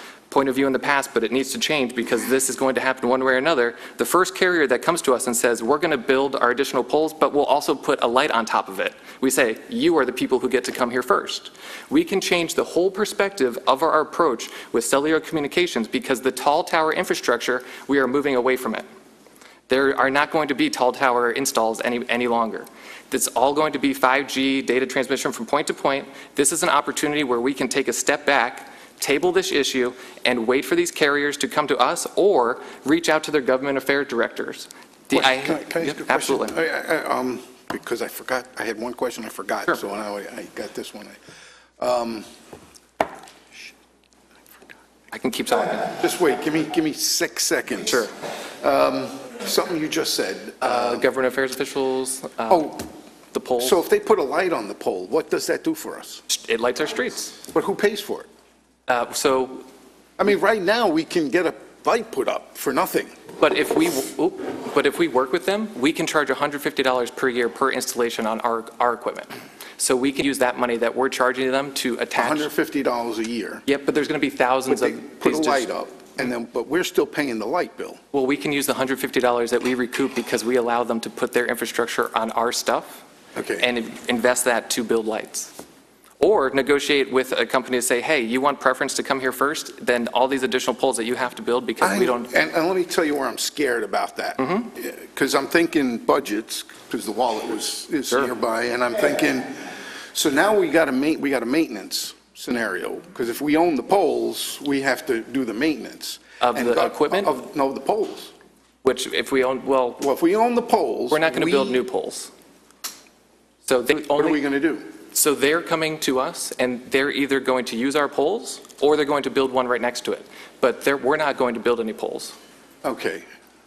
point of view in the past, but it needs to change because this is going to happen one way or another. The first carrier that comes to us and says, we're going to build our additional poles, but we'll also put a light on top of it. We say, you are the people who get to come here first. We can change the whole perspective of our approach with cellular communications because the tall tower infrastructure, we are moving away from it. There are not going to be tall tower installs any, any longer. It's all going to be 5G data transmission from point to point. This is an opportunity where we can take a step back, table this issue, and wait for these carriers to come to us or reach out to their government affairs directors. The- I- Question. Can I- can Yep, I ask you a question? Absolutely. I- I- I, um, Because I forgot, I had one question I forgot. Sure. So now I I got this one. Um, I can keep talking. Just wait, give me, give me six seconds. Sure. Um, Something you just said. Uh, Government affairs officials, uh, Oh, the polls, so if they put a light on the pole, what does that do for us? it lights our streets. But who pays for it? Uh, So, I mean, right now, we can get a light put up for nothing. but if we, oop, but if we work with them, we can charge $150 per year per installation on our, our equipment. So we can use that money that we're charging them to attach. $150 a year. Yep, but there's going to be But thousands they of. put a these dis- light up, and then, but we're still paying the light bill. Well, we can use the $150 that we recoup because we allow them to put their infrastructure on our stuff Okay. and in- invest that to build lights. Or negotiate with a company to say, hey, you want preference to come here first, then all these additional poles that you have to build because I- we don't. Mm-hmm. And, and let me tell you where I'm scared about that. Because I'm thinking budgets, because the wallet was, is Sure. nearby, and I'm thinking, so now we got a ma, we got a maintenance scenario, because if we own the poles, we have to do the maintenance. Of And the go- equipment? Of, no, the poles. Which if we own, well, Well, if we own the poles. we're not going to we- build new poles. So they What are we only, going to do? so they're coming to us and they're either going to use our poles or they're going to build one right next to it. But they're, we're not going to build any poles. Okay.